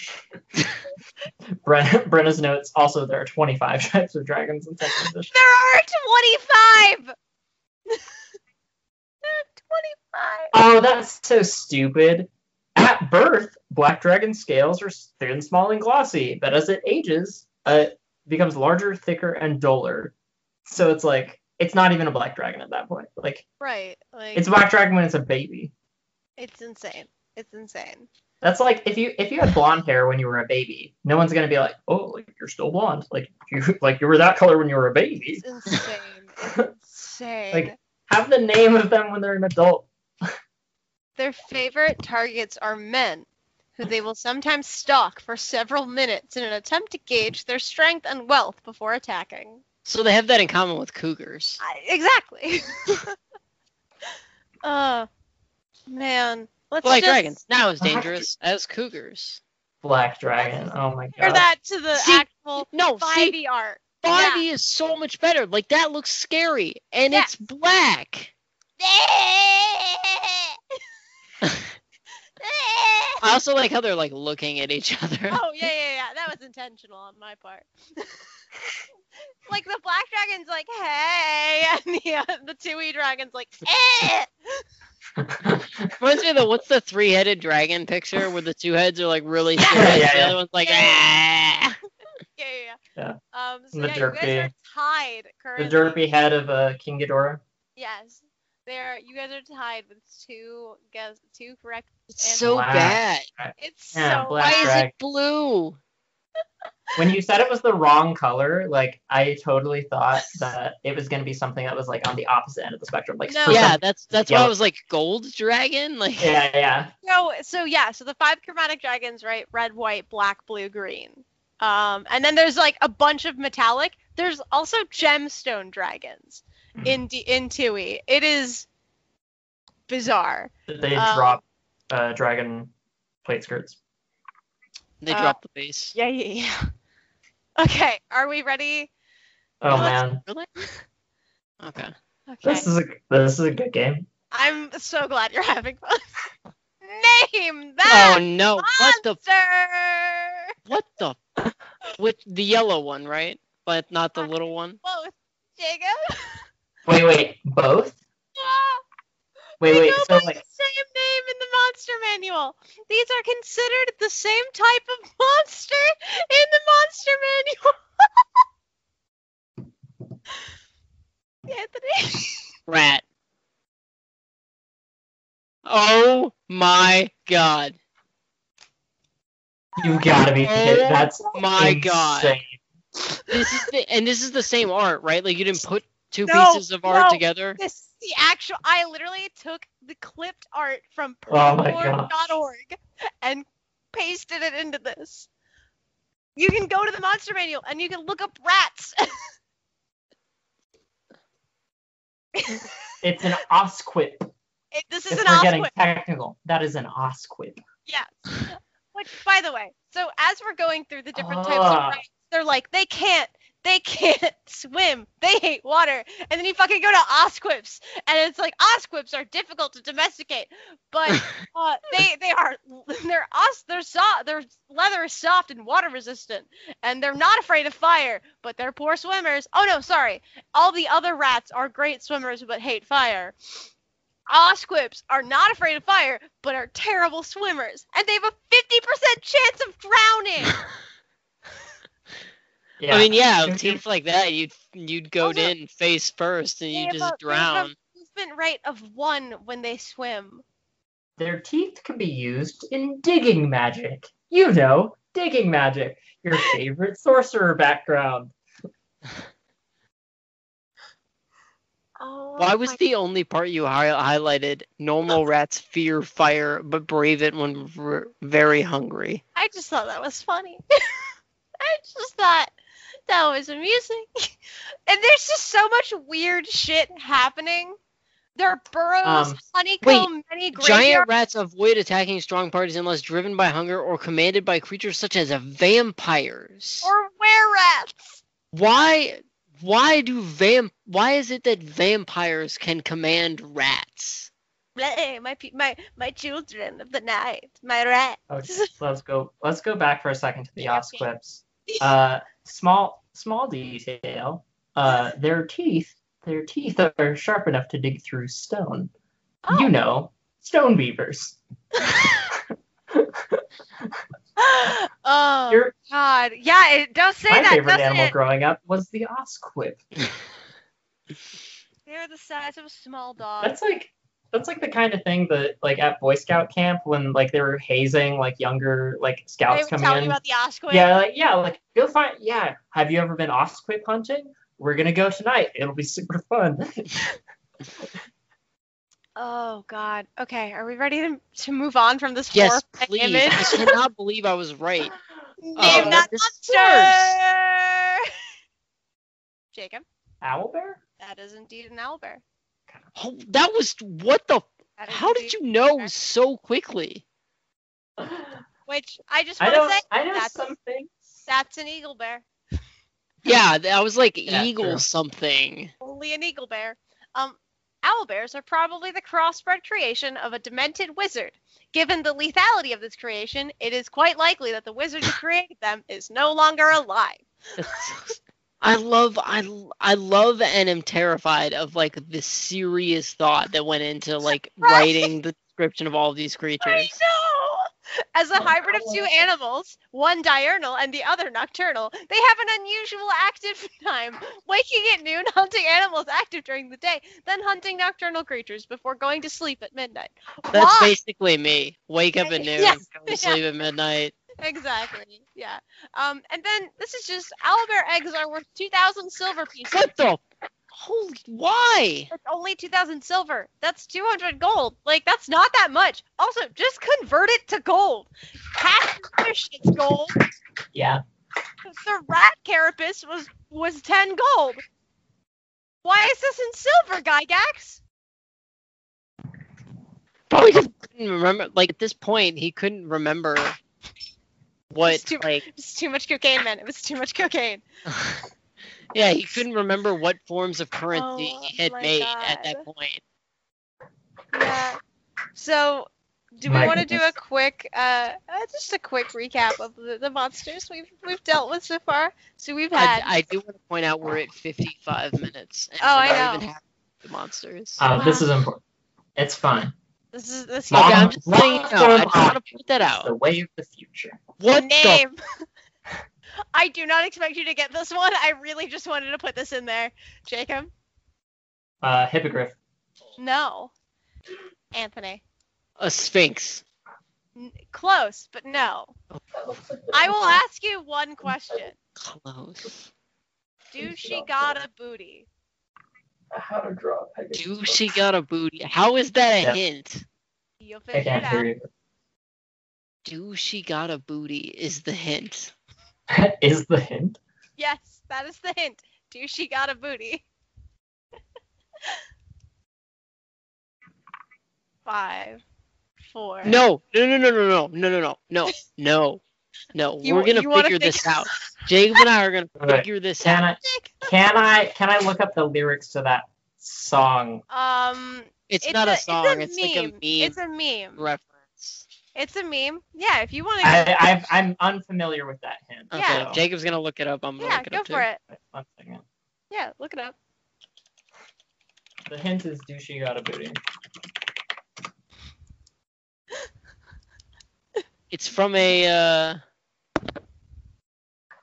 idiot. Bren, Brenna's notes. Also, there are 25 types of dragons in second edition. There are 25! there are 25. Oh, that's so stupid. At birth, black dragon scales are thin, small, and glossy, but as it ages, uh, it becomes larger, thicker, and duller. So it's like it's not even a black dragon at that point. Like Right. Like, it's it's, a black dragon when it's a baby. insane. It's insane. That's like if you if you had blonde hair when you were a baby, no one's gonna be like, oh, like, you're still blonde. Like you like you were that color when you were a baby. It's insane. It's insane. Like- Have the name of them when they're an adult. Their favorite targets are men, who they will sometimes stalk for several minutes in an attempt to gauge their strength and wealth before attacking. So they have that in common with cougars. I- exactly. uh, man. Let's Black just dragons. Now as Black- dangerous as cougars. Black dragon. Oh my compare god. that to the See, actual No, see, E 5e art. Yeah. 5e is so much better. Like that looks scary, and Yeah. it's black. I also like how they're like looking at each other. oh yeah, yeah, yeah. That was intentional on my part. like the black dragon's like, hey, and the uh, the two-e dragon's like, eh. Reminds me of the what's the three-headed dragon picture where the two heads are like really Yeah, serious, yeah, the yeah. other one's like ah. Yeah, yeah, Yeah. yeah. Um, so The yeah, you guys derpy- are tied the currently. derpy head of uh, King Ghidorah. Yes, there. You guys are tied with two guess, two correct. It's And so black. bad. It's Yeah, so black Why why is drag- it blue? When you said it was the wrong color, like I totally thought that it was gonna be something that was like on the opposite end of the spectrum. Like No. for yeah, some- that's that's why I yellow. was like gold dragon. Like yeah, yeah. So so yeah, so the five chromatic dragons, right? Red, white, black, blue, green. Um, and then there's like a bunch of metallic. There's also gemstone dragons Hmm. in D- in Tui. It is bizarre. Did they Um, drop uh, dragon plate skirts? they Uh, dropped the base. Yeah, yeah, yeah. Okay, are we ready? Oh let's- man, Really? Okay. Okay. this is a this is a good game. I'm so glad you're having fun. Name Oh that no! What the monster. what the? With the yellow one, right? but not the little one. Both, Jacob. Wait, wait, both? Ah, Wait, they wait. go So by like, the same name in the monster manual. These are considered the same type of monster in the monster manual. Anthony. Rat. Oh my god. you gotta be kidding. That's My god. insane. This is the, and this is the same art, right? Like you didn't put two No, pieces of art no. together. This is the actual. I literally took the clipped art from Oh my purpleborn.org and pasted it into this. You can go to the monster manual and you can look up rats. It's an osquip. It- this is If an we're getting osquip. technical, that is an osquip. Yes. Which, by the way, so as we're going through the different types Ah. of rats, they're like they can't, they can't swim, they hate water, and then you fucking go to osquips, and it's like osquips are difficult to domesticate, but Uh, they they are they're us they're soft their leather is soft and water resistant and they're not afraid of fire but they're poor swimmers oh no sorry all the other rats are great swimmers but hate fire osquips are not afraid of fire but are terrible swimmers and they have a 50% chance of drowning Yeah. I mean, yeah, If with you- teeth like that, you'd you'd go Also- in face first and They you have just a- they have a drown. movement rate of one when they swim Their teeth can be used in digging magic. You know, digging magic. Your favorite sorcerer background. oh Why was the only part you hi- highlighted normal rats fear fire but brave it when r- very hungry? I just thought that was funny. I just thought that was amusing. and there's just so much weird shit happening. There are burrows, Um, honeycomb, many Giant graveyards. rats avoid attacking strong parties unless driven by hunger or commanded by creatures such as vampires. or were rats. Why? Why do vamp? Why is it that vampires can command rats? Hey, my pe- my my children of the night, my rat. Okay, let's go. Let's go back for a second to the osquips. Uh, small, small detail. Uh, their teeth, their teeth are sharp enough to dig through stone. Oh. You know, stone beavers. oh Your- God, yeah. It does say My that, favorite doesn't animal it? growing up was the osquip. They're the size of a small dog. That's like that's like the kind of thing that like at Boy Scout camp when like they were hazing like younger like they scouts were coming telling in. you about the Osquip. Yeah, like, yeah, like go find. Yeah, have you ever been osquip hunting? We're gonna go tonight. It'll be super fun. Oh God. Okay, are we ready to, to move on from this Yes, horrifying please. image? I cannot believe I was right. Name Oh, that this monster. Jacob, Owl bear? that is indeed an owlbear. Oh, that was what the? That is How did indeed- you know so quickly? Which I just I want to don't. say, I know that's- something. that's an eagle bear. Yeah, th- I was like Yeah, eagle true. something. Only an eagle bear. Um, owl bears are probably the crossbred creation of a demented wizard. Given the lethality of this creation, it is quite likely that the wizard who created them is no longer alive. I love I l- I love and am terrified of like the serious thought that went into like Right. writing the description of all of these I creatures. know. As a Oh, hybrid of two God. animals, one diurnal and the other nocturnal, they have an unusual active time, waking at noon, hunting animals active during the day, then hunting nocturnal creatures before going to sleep at midnight. That's Why? basically me. Wake up at noon, Yeah, go to sleep at midnight. exactly. Yeah. Um, and then this is just owlbear eggs are worth 2,000 silver pieces. What the? Holy! Why? That's only 2,000 silver. That's 200 gold. Like, that's not that much. Also, just convert it to gold. Cash and fish is gold. Yeah. the rat carapace was was 10 gold. Why is this in silver, Gygax? Probably just couldn't remember. Like at this point, he couldn't remember what It's too- like It was too much cocaine, man. It was too much cocaine. Yeah, he couldn't remember what forms of currency Oh he had my made God. at that point. Yeah. So Do we My want to do a goodness. quick, uh, uh, just a quick recap of the, the monsters we've we've dealt with so far? So we've I, had I do want to point out we're at 55 minutes. and Oh, I we're not know. half the monsters. Uh, Wow. This is important. It's fine. this is this is okay, Mom- I'm just letting you Monster know. I just want Monster. to point that It's out. the way of the future. What the? name. I do not expect you to get this one. I really just wanted to put this in there, Jacob. Uh, hippogriff. No, Anthony. A sphinx. N- close, but no. I will ask you one question. Close. Do she got a booty? How to draw a Do she got a booty? How is that a Yeah. hint? You'll I figure it can't out. hear Do she got a booty? Is the hint. you. is the hint? Yes, that is the hint. Do she got a booty? Five, four. No, no, no, no, no, no, no, no, no, no, no, no. You- We're gonna you wanna figure think- this out. Jacob and I are gonna Right. figure this Can out. I? Can I? Can I look up the lyrics to that song? Um, It's, not a, song. It's, like a meme It's a meme. reference. It's a meme. Yeah, if you want to. I, I've, I'm unfamiliar with that hint. Okay, Yeah. so- Jacob's gonna look it up. I'm gonna yeah, look it go up too. for it. One second. Yeah, look it up. The hint is do she got a booty? It's from a. Uh,